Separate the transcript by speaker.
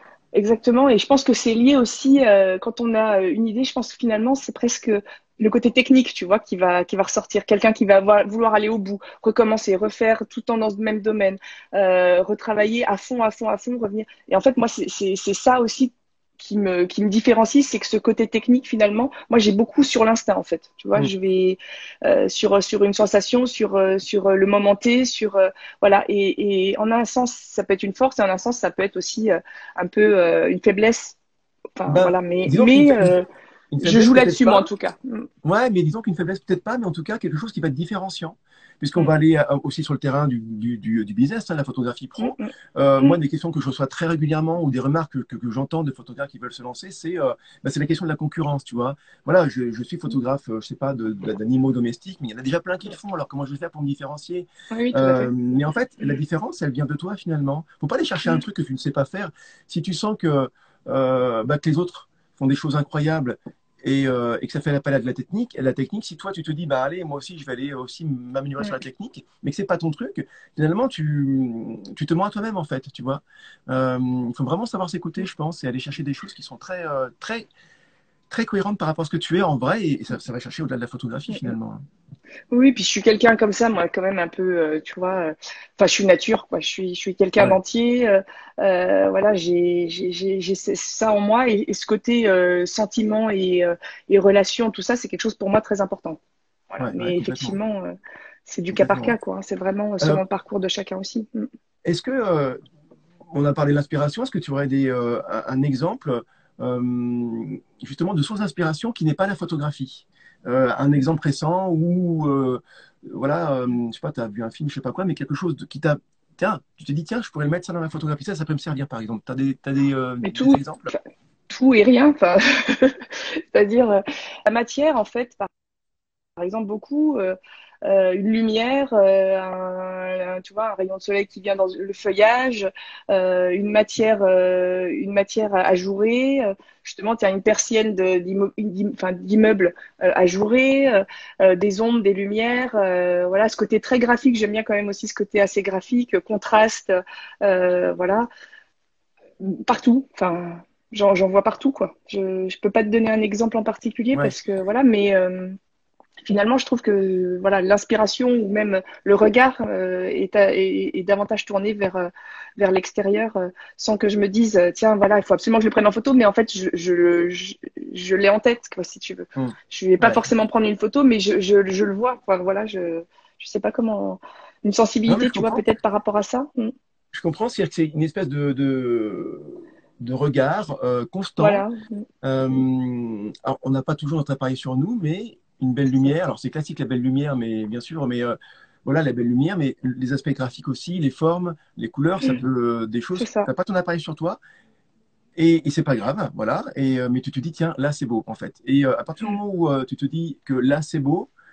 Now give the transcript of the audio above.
Speaker 1: Exactement, et je pense que c'est lié aussi quand on a une idée. Je pense que finalement, c'est presque le côté technique, tu vois, qui va qui va ressortir. Quelqu'un qui va vouloir aller au bout, recommencer, refaire tout le temps dans le même domaine, euh, retravailler à fond, à fond, à fond, revenir. Et en fait, moi, c'est ça aussi qui me qui me différencie, c'est que ce côté technique, finalement, moi, j'ai beaucoup sur l'instinct, en fait. Tu vois, mm. je vais euh, sur sur une sensation, sur euh, sur le moment T, sur euh, voilà. Et, et en un sens, ça peut être une force, et en un sens, ça peut être aussi euh, un peu une faiblesse. Enfin, ben, voilà, mais mais je joue là-dessus, moi, en tout cas.
Speaker 2: Ouais, mais disons qu'une faiblesse, peut-être pas, mais en tout cas, quelque chose qui va être différenciant. puisqu'on va aller aussi sur le terrain du, du, du, business, hein, la photographie pro. Moi, des questions que je reçois très régulièrement ou des remarques que, que, j'entends de photographes qui veulent se lancer, c'est bah, c'est la question de la concurrence, tu vois. Voilà, je, je suis photographe, je sais pas, d'animaux domestiques, mais il y en a déjà plein qui le font. Alors comment je vais faire pour me différencier? Mais en fait, la différence, elle vient de toi finalement. Faut pas aller chercher un truc que tu ne sais pas faire. Si tu sens que, bah, que les autres font des choses incroyables et, euh, et, que ça fait appel à de la technique. Et la technique, si toi tu te dis, bah allez, moi aussi je vais aller aussi m'améliorer sur la technique, mais que c'est pas ton truc, finalement tu, tu te mens à toi-même en fait, tu vois. Il euh, faut vraiment savoir s'écouter, je pense, et aller chercher des choses qui sont très, euh, très, très cohérentes par rapport à ce que tu es en vrai, et, ça, ça, va chercher au-delà de la photographie finalement.
Speaker 1: Oui, puis je suis quelqu'un comme ça, moi, quand même un peu, euh, tu vois. Euh, enfin, je suis nature, quoi. Je suis, je suis quelqu'un d'entier. Euh, voilà, j'ai, j'ai, ça en moi et, ce côté sentiment et, et relation, tout ça, c'est quelque chose pour moi très important. Voilà. Mais effectivement, c'est du cas par cas, quoi. Hein. C'est vraiment selon le parcours de chacun aussi. Mm.
Speaker 2: Est-ce que, on a parlé de l'inspiration, est-ce que tu aurais des, un, exemple justement de source d'inspiration qui n'est pas la photographie? Un exemple récent où, euh, voilà, euh, je sais pas, tu as vu un film, je sais pas quoi, mais quelque chose de, qui t'a tiens, tu te dis, tiens, je pourrais mettre ça dans la photographie, ça, ça peut me servir, par exemple. Tu as des, as des,
Speaker 1: tout, exemples Tout et rien. C'est-à-dire, la matière, en fait, par, par exemple, beaucoup, euh, une lumière, euh, un, tu vois, un rayon de soleil qui vient dans le feuillage, euh, une matière, une matière ajourée. justement, tu as une persienne d'immeuble ajouré, des ombres, des lumières. voilà, ce côté très graphique. J'aime bien quand même aussi ce côté assez graphique, contraste. voilà, partout. Enfin, j'en vois partout quoi. Je ne peux pas te donner un exemple en particulier parce que voilà, mais finalement, je trouve que voilà, l'inspiration ou même le regard euh, est, est, davantage tourné vers, euh, vers l'extérieur euh, sans que je me dise, tiens, voilà, il faut absolument que je le prenne en photo, mais en fait, je, je, je, l'ai en tête, quoi, si tu veux. Hmm. Je ne vais pas forcément prendre une photo, mais je, je, je le vois. Quoi. Voilà, je ne sais pas comment. Une sensibilité, tu vois, peut-être par rapport à ça. Hmm.
Speaker 2: Je comprends, c'est-à-dire que c'est une espèce de, de de regard constant. Voilà. alors, on n'a pas toujours notre appareil sur nous, mais une belle lumière. Alors c'est classique la belle lumière, mais bien sûr, mais euh, voilà la belle lumière, mais les aspects graphiques aussi, les formes, les couleurs, ça mm. peut euh, des choses. Tu n'as pas ton appareil sur toi. Et, et c'est pas grave, voilà. Et euh, mais tu te dis tiens là c'est beau en fait. Et à partir du moment où tu te dis que là c'est beau,